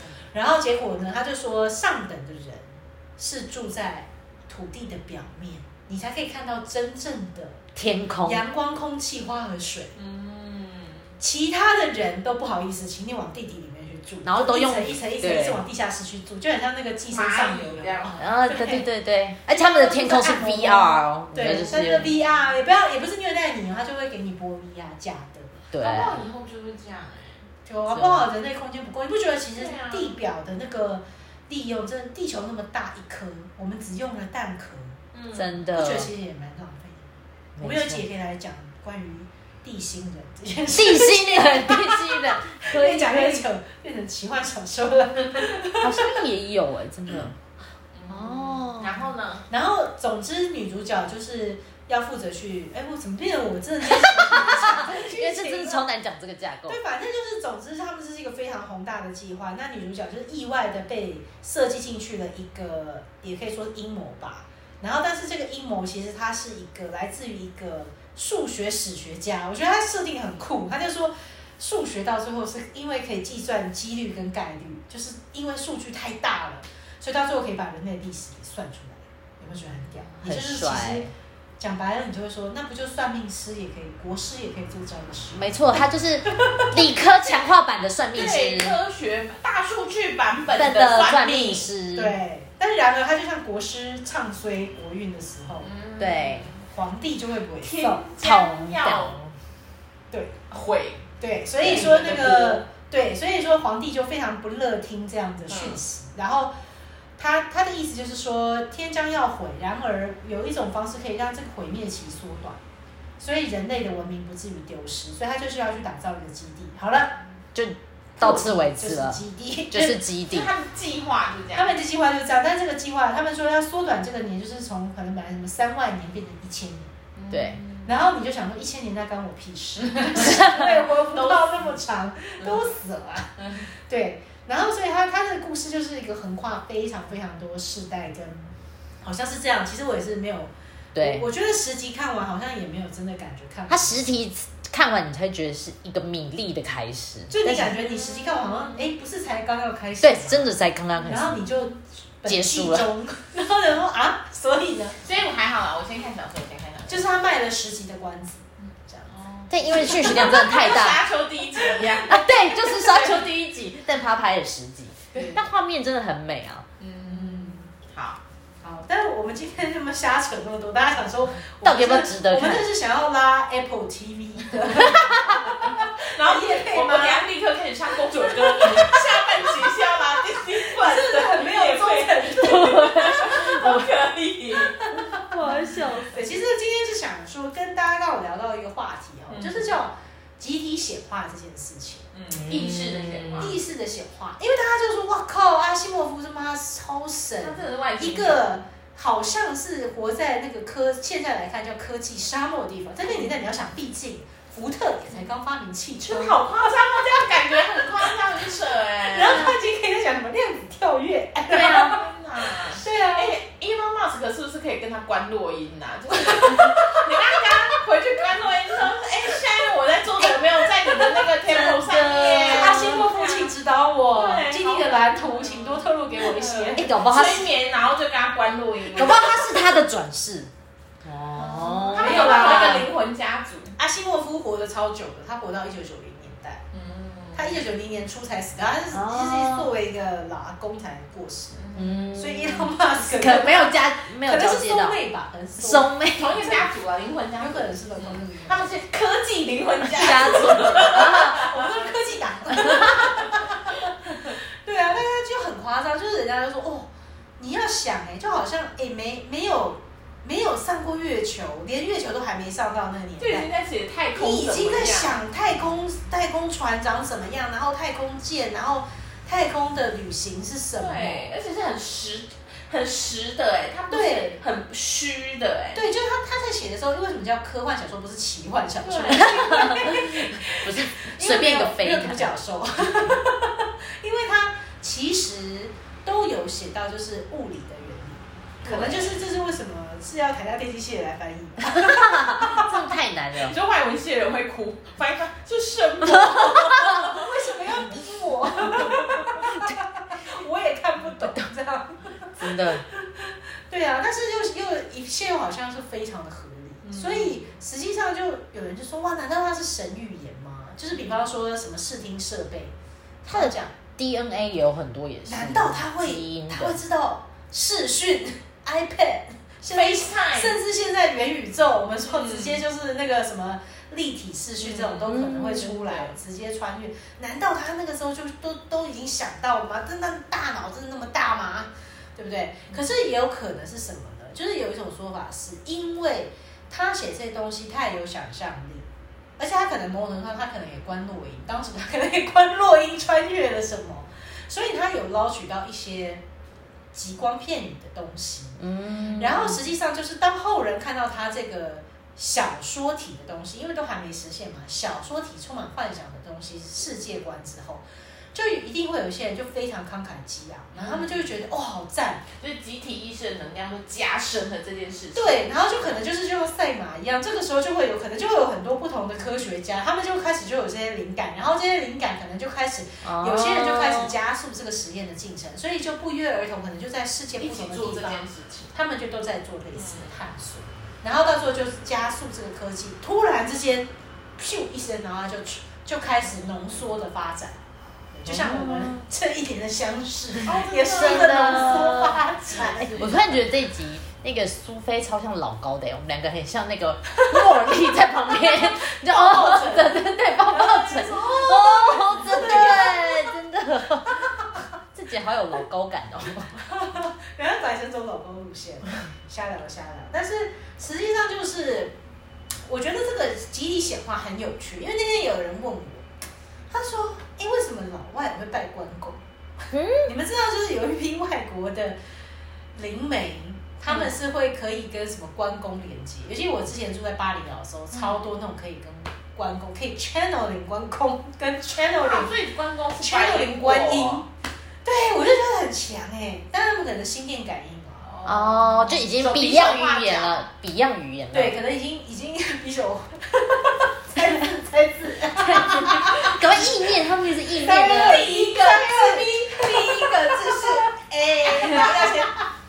然后结果呢，他就说上等的人是住在土地的表面，你才可以看到真正的天空，阳光、空气、花和水。嗯，其他的人都不好意思，请你往地底里面去住，然后都用一层一层一层对一层往地下室去住，就很像那个寄生上蚂流有蚁没这有样。然后对对对对，而且他们的天空是 VR，哦对，就但是是 VR 也不要，也不是虐待你哦，他就会给你播 VR 假的。对搞不好以后就会这样哎，就啊，不好的那空间不够，你不觉得其实对啊地表的那个利用，真的地球那么大一颗，我们只用了蛋壳，嗯真我觉的得，其实也蛮浪费的。我呃没们有错几天来讲关于地心人这件事，地心人，地心人，可越以讲可越以，久，变成奇幻小说了。好像也有哎，真的哦，然后呢？然后，总之女主角就是要负责去，哎，我怎么变得我真的变成 因为这真的超难讲这个架构，对，反正就是，总之他们这是一个非常宏大的计划。那女主角就是意外的被设计进去了一个，也可以说阴谋吧。然后，但是这个阴谋其实它是一个来自于一个数学史学家，我觉得他设定很酷。他就说，数学到最后是因为可以计算几率跟概率，就是因为数据太大了，所以到最后可以把人类历史给算出来。有没有觉得很屌？也很就是其帅实。讲白了，你就会说，那不就算命师也可以，国师也可以做这样的事。没错，他就是理科强化版的算命对，师，科学大数据版本本的的算算命命，嗯师，对，但是然而他就像国师唱衰国运的时候，嗯对，皇帝就会不会天受。统将要对毁，对，所以说那个嗯对，所以说皇帝就非常不乐听这样的讯息。然后他他的意思就是说，天将要毁，然而有一种方式可以让这个毁灭期缩短，所以人类的文明不至于丢失。所以他就是要去打造一个基地。好了，就到此为止了就，是基地，就是基就地，他们计划是这他样，们的计划就是这样，但这个计划他们说要缩短这个年，就是从可能本来什么三万年变成一千年。嗯对然后你就想说一千年那干我屁 事，我也活不到那么长，都死了。对，然后所以他他的故事就是一个横跨非常非常多世代跟，好像是这样。其实我也是没有，对我，我觉得十集看完好像也没有真的感觉看他完，实体看完你才觉得是一个米粒的开始，就你但是感觉你十集看完好像哎不是才刚要开始吗，对，真的才刚刚开然后始，你就本结季束了中， 然后然后啊，所以呢，所以我还好啦，我先看小说，我先看小说，就是他卖了十集的关子，这样。但因为讯息量真的太 大沙丘第一集一样，啊，对，就是沙丘第一集，但他拍了十集，但画面真的很美啊，嗯，好，好，但是我们今天这么瞎扯那么多，大家想说到底有没有值得我看们这是想要拉 Apple TV 的，然后夜配吗我们等一下立刻开始唱公主歌，下半集是要拉 Disney Plus 真的很没有忠夜诚度。 配不可以，我好笑，对，其实今天是想说跟大家让我聊到一个话题哦，嗯就是叫集体显化这件事情，嗯，意识的显化，意识的显化，因为大家就说哇靠，阿西莫夫他妈超神，他真的是外星一人个好像是活在那个科，现在来看叫科技沙漠的地方，在那个年代你要想，毕竟福特也才刚发明汽车真。的好夸张哦，这样感觉很夸张，很扯哎。然后他今天在讲什么量子跳跃？ 对啊，天哪 对啊，哎，Elon Musk 是不是可以跟他关录音啊？就是 你让他回去关录音说，哎，现在我在做的没有在你的那个 table 上面。阿星莫夫，请啊指导我对今天的蓝图，请多透露给我一些。哎，搞不好他嗯催是，眠，然后就跟他关录音。搞不好他是他的转世，哦他们有那个灵魂家族。阿西莫夫活得超久的，他活到一九九零年代，嗯，他一九九零年初才死掉，他是哦其实作为一个老阿公才过世，嗯，所以伊隆马斯可能没有加没有可能交是接到收。妹吧，可能是收妹兄妹同一个家族啊，灵魂家有族可。能是龙妹，他们是科技灵魂家族。家族， 我们都是科技党。对啊，但是就很夸张，就是人家就说哦，你要想哎、就好像哎、没没有没有上过月球，连月球都还没上到那个年就已经代。在写太空你已怎经么在样？想太空太空船长什么样，然后太空舰，然后太空的旅行是什么？对，而且是很实，很实的哎、他不是对很虚的哎、对，就是他他在写的时候，为什么叫科幻小说不是奇幻小 说？不因是为随便一个没飞有没有独角兽， 因为它其实都有写到就是物理的原理，可能就是这是为什么是要台大电机系的来翻译，这样太难了你。说外文系的人会哭，翻一翻这什么？ 为什么要逼 我？我也看不懂，这样真的，对啊，但是又又一切又好像是非常的合理，所以实际上就有人就说哇，难道它是神预言吗？就是比方说什么视听设备，他有讲。 DNA 也有很多也是，难道他基会因的他会知道视讯、iPad，现在 FaceTime 甚至现在元宇宙，我们说直接就是那个什么立体视讯这种嗯都可能会出来，嗯直接穿越。难道他那个时候就都都已经想到了吗？真的大脑真的那么大吗？对不对？可是也有可能是什么呢？就是有一种说法是因为他写这些东西太有想象力。而且他可能某种程度上，他可能也关洛英，当时他可能也关洛英穿越了什么，所以他有捞取到一些极光片语的东西。嗯，然后实际上就是当后人看到他这个小说体的东西，因为都还没实现嘛，小说体充满幻想的东西世界观之后，就一定会有一些人就非常慷慨激昂，然后他们就会嗯觉得、哦好赞，就是集体意识的能量会加深了这件事情。，对，然后就可能就是就像赛马一样，这个时候就会有可能就会有很多不同的科学家，他们就开始就有这些灵感，然后这些灵感可能就开始哦有些人就开哦始加速这个实验的进程，所以就不约而同，可能就在世界一不起同的做地这方件，事情。他们就都在做类似的探索，然后到最后就是加速这个科技，突然之间，咻一声，然后它就就开始浓缩的发展，就像我们这一年的相识，也是真个的浓缩发展。我突然觉得这一集那个苏菲超像老高的、欸，我们两个很像那个莫尔利在旁 边，你就哦，对对对，抱抱枕，哦，真的耶真的，这集好有老高感哦。不要转成走老公路线， 瞎聊瞎聊。但是实际上就是，我觉得这个集体显化很有趣，因为那天有人问我，他说：“哎、为什么老外会拜关公？”嗯你们知道，就是有一批外国的灵媒，他们是会可以跟什么关公连接，尤其我之前住在巴厘岛的时候，超多那种可以跟关公可以 channeling 关公 跟 channeling 啊，所以关公是千白灵灵观音果，对我就觉得很强哎、但他们可能心电感应嘛，哦，就已经手比比样手语言画了，比样语言了。对，，可能已经已经匕首，猜字猜字，赶快意念，他们也是意三念二的。一，三二一，第一个字是 A，然后要先